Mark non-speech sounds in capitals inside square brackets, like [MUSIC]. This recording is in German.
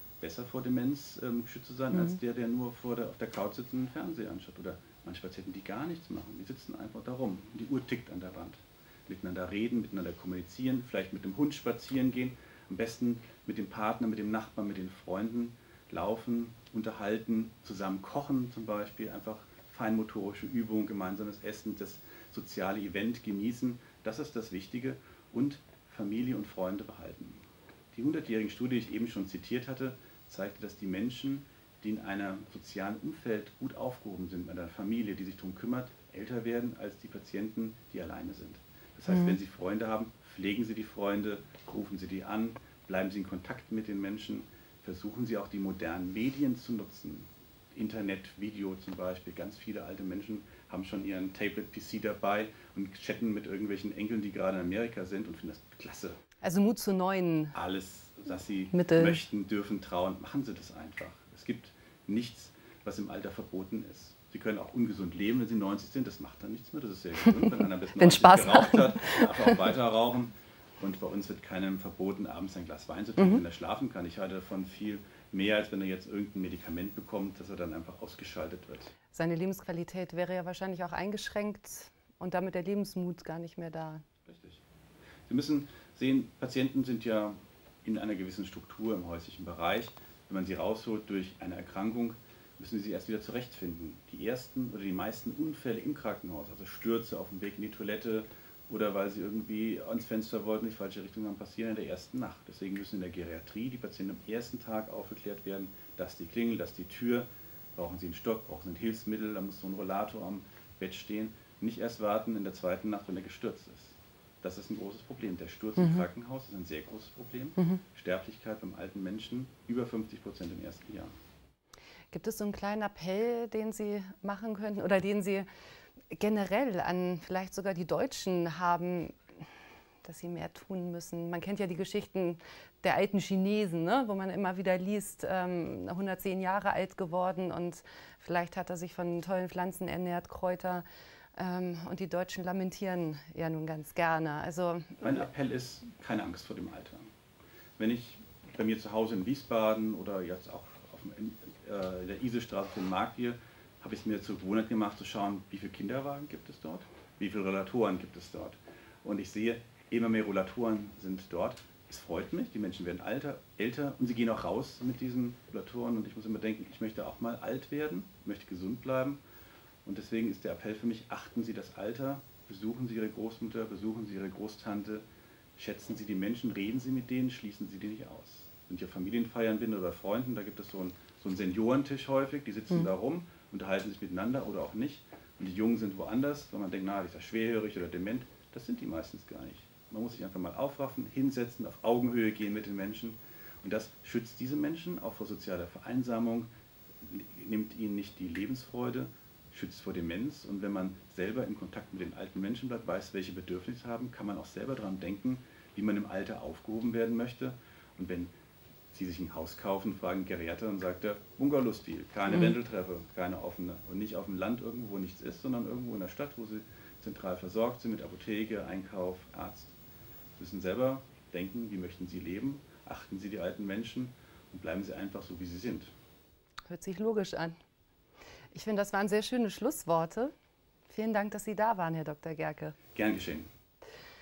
besser vor Demenz ähm, geschützt zu sein, mhm. als der, der nur vor der, auf der Couch sitzt und den Fernseher anschaut. Oder manche Patienten, die gar nichts machen, die sitzen einfach da rum. Die Uhr tickt an der Wand miteinander reden, miteinander kommunizieren, vielleicht mit dem Hund spazieren gehen, am besten mit dem Partner, mit dem Nachbarn, mit den Freunden laufen, unterhalten, zusammen kochen zum Beispiel, einfach feinmotorische Übungen, gemeinsames Essen, das soziale Event genießen, das ist das Wichtige und Familie und Freunde behalten. Die 100-jährige Studie, die ich eben schon zitiert hatte, zeigte, dass die Menschen, die in einem sozialen Umfeld gut aufgehoben sind, mit einer Familie, die sich darum kümmert, älter werden als die Patienten, die alleine sind. Das heißt, mhm. wenn Sie Freunde haben, pflegen Sie die Freunde, rufen Sie die an, bleiben Sie in Kontakt mit den Menschen, versuchen Sie auch die modernen Medien zu nutzen. Internet, Video zum Beispiel. Ganz viele alte Menschen haben schon ihren Tablet-PC dabei und chatten mit irgendwelchen Enkeln, die gerade in Amerika sind und finden das klasse. Also Mut zu neuen. Alles, was Sie Mittel. möchten, dürfen, trauen, machen Sie das einfach. Es gibt nichts, was im Alter verboten ist. Sie können auch ungesund leben, wenn Sie 90 sind. Das macht dann nichts mehr. Das ist sehr gesund. Wenn einer bis [LAUGHS] 90 Spaß geraucht hat, darf auch weiter rauchen. Und bei uns wird keinem verboten, abends ein Glas Wein zu trinken, Mhm. wenn er schlafen kann. Ich halte davon viel mehr, als wenn er jetzt irgendein Medikament bekommt, dass er dann einfach ausgeschaltet wird. Seine Lebensqualität wäre ja wahrscheinlich auch eingeschränkt und damit der Lebensmut gar nicht mehr da. Richtig. Sie müssen sehen, Patienten sind ja in einer gewissen Struktur im häuslichen Bereich. Wenn man sie rausholt durch eine Erkrankung, müssen sie sich erst wieder zurechtfinden. Die ersten oder die meisten Unfälle im Krankenhaus, also Stürze auf dem Weg in die Toilette oder weil sie irgendwie ans Fenster wollten, die falsche Richtung haben, passieren in der ersten Nacht. Deswegen müssen in der Geriatrie die Patienten am ersten Tag aufgeklärt werden, dass die Klingel, dass die Tür, brauchen sie einen Stock, brauchen sie ein Hilfsmittel, da muss so ein Rollator am Bett stehen. Nicht erst warten in der zweiten Nacht, wenn er gestürzt ist. Das ist ein großes Problem. Der Sturz im Krankenhaus ist ein sehr großes Problem. Sterblichkeit beim alten Menschen über 50 Prozent im ersten Jahr. Gibt es so einen kleinen Appell, den Sie machen könnten oder den Sie generell an vielleicht sogar die Deutschen haben, dass sie mehr tun müssen? Man kennt ja die Geschichten der alten Chinesen, ne? wo man immer wieder liest, ähm, 110 Jahre alt geworden und vielleicht hat er sich von tollen Pflanzen ernährt, Kräuter. Ähm, und die Deutschen lamentieren ja nun ganz gerne. Also Mein Appell ist, keine Angst vor dem Alter. Wenn ich bei mir zu Hause in Wiesbaden oder jetzt auch auf dem, in, äh, der Isestraße auf Markt gehe, habe ich es mir zur Gewohnheit gemacht zu schauen, wie viele Kinderwagen gibt es dort, wie viele Rollatoren gibt es dort. Und ich sehe, immer mehr Rollatoren sind dort. Es freut mich, die Menschen werden alter, älter und sie gehen auch raus mit diesen Rollatoren. Und ich muss immer denken, ich möchte auch mal alt werden, ich möchte gesund bleiben. Und deswegen ist der Appell für mich, achten Sie das Alter, besuchen Sie Ihre Großmutter, besuchen Sie Ihre Großtante, schätzen Sie die Menschen, reden Sie mit denen, schließen Sie die nicht aus. Wenn ich auf Familienfeiern bin oder bei Freunden, da gibt es so einen, so einen Seniorentisch häufig, die sitzen da rum, unterhalten sich miteinander oder auch nicht. Und die Jungen sind woanders, weil man denkt, na, die ist ja schwerhörig oder dement. Das sind die meistens gar nicht. Man muss sich einfach mal aufraffen, hinsetzen, auf Augenhöhe gehen mit den Menschen. Und das schützt diese Menschen auch vor sozialer Vereinsamung, nimmt ihnen nicht die Lebensfreude, schützt vor Demenz. Und wenn man selber in Kontakt mit den alten Menschen bleibt, weiß, welche Bedürfnisse haben, kann man auch selber daran denken, wie man im Alter aufgehoben werden möchte. Und wenn Sie sich ein Haus kaufen, fragen Geriater und sagt er, Bungalow-Stil, keine Mhm. Wendeltreppe, keine offene. Und nicht auf dem Land irgendwo, wo nichts ist, sondern irgendwo in der Stadt, wo Sie zentral versorgt sind mit Apotheke, Einkauf, Arzt. Sie müssen selber denken, wie möchten Sie leben, achten Sie die alten Menschen und bleiben Sie einfach so, wie Sie sind. hört sich logisch an. Ich finde, das waren sehr schöne Schlussworte. Vielen Dank, dass Sie da waren, Herr Dr. Gerke. Gern geschehen.